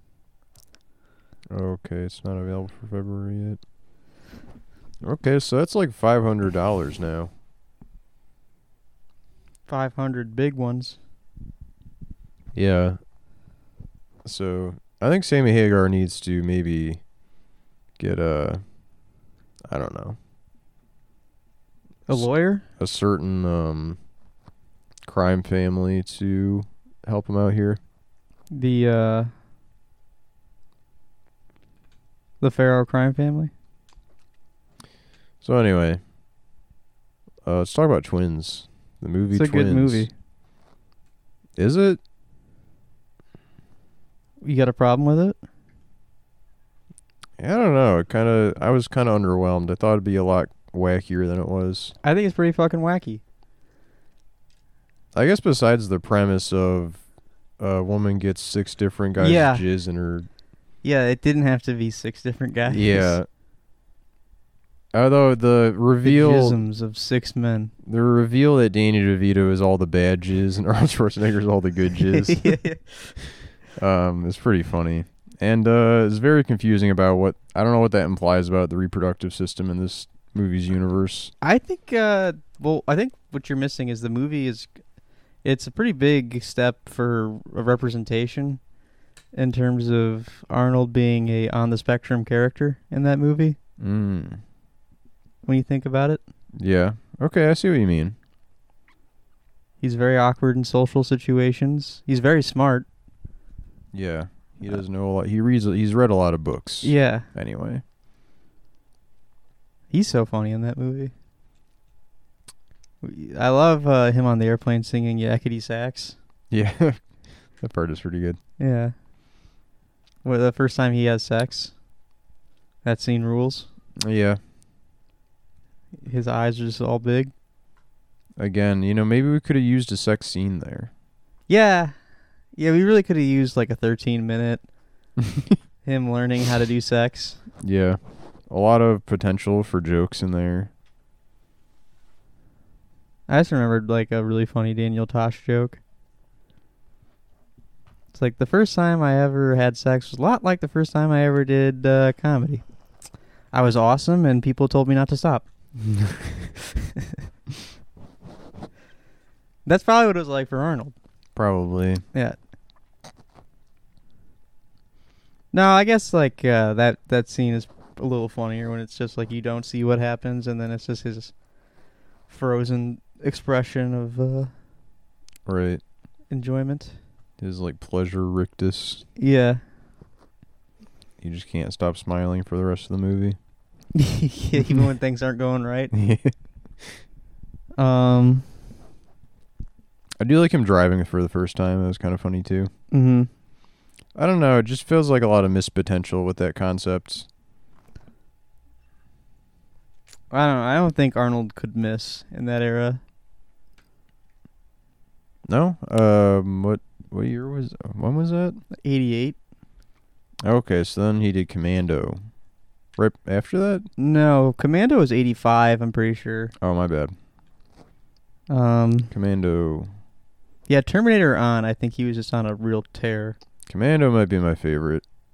Okay, it's not available for February yet. Okay, so that's like $500 now. Five hundred big ones. Yeah. So I think Sammy Hagar needs to maybe get a, I don't know, A lawyer. a certain um, crime family to help him out here. The uh the Pharaoh crime family. So anyway, uh, let's talk about Twins, the movie. It's a Twins. good movie. Is it? You got a problem with it? I don't know. It kind of. I was kind of underwhelmed. I thought it'd be a lot wackier than it was. I think it's pretty fucking wacky. I guess besides the premise of a woman gets six different guys' Yeah. jizz in her Yeah, it didn't have to be six different guys. Yeah. Although the The reveal, jisms of six men. the reveal that Danny DeVito is all the bad jizz and Arnold Schwarzenegger is all the good jizz, um, is pretty funny, and uh, it's very confusing about what I don't know what that implies about the reproductive system in this movie's universe. I think uh well I think what you're missing is the movie is it's a pretty big step for a representation in terms of Arnold being a on the spectrum character in that movie Mm. when you think about it. Yeah. Okay, I see what you mean. He's very awkward in social situations. He's very smart. Yeah, he does know a lot. He reads. He's read a lot of books. Yeah. Anyway. He's so funny in that movie. We- I love uh, him on the airplane singing Yakety Sax. Yeah. that part is pretty good. Yeah. Well, the first time he has sex, that scene rules. Yeah. His eyes are just all big. Again, you know, maybe we could have used a sex scene there. Yeah. Yeah, we really could have used like a 13 minute him learning how to do sex. Yeah. A lot of potential for jokes in there. I just remembered like a really funny Daniel Tosh joke. It's like the first time I ever had sex was a lot like the first time I ever did uh, comedy. I was awesome, and people told me not to stop. That's probably what it was like for Arnold. Probably. Yeah. No, I guess like uh, that that scene is a little funnier when it's just like you don't see what happens, and then it's just his frozen expression of uh, Right. enjoyment. His like pleasure rictus. Yeah. He just can't stop smiling for the rest of the movie. yeah, even when things aren't going right. Um. I do like him driving for the first time. That was kind of funny too. hmm I don't know. It just feels like a lot of missed potential with that concept. I don't know. I don't think Arnold could miss in that era. No. Um. What? What year was? When was that? 88? Okay. So then he did Commando. Right after that? No, Commando was 85, I'm pretty sure. Oh, my bad. Um, Commando. yeah, Terminator on, I think he was just on a real tear. Commando might be my favorite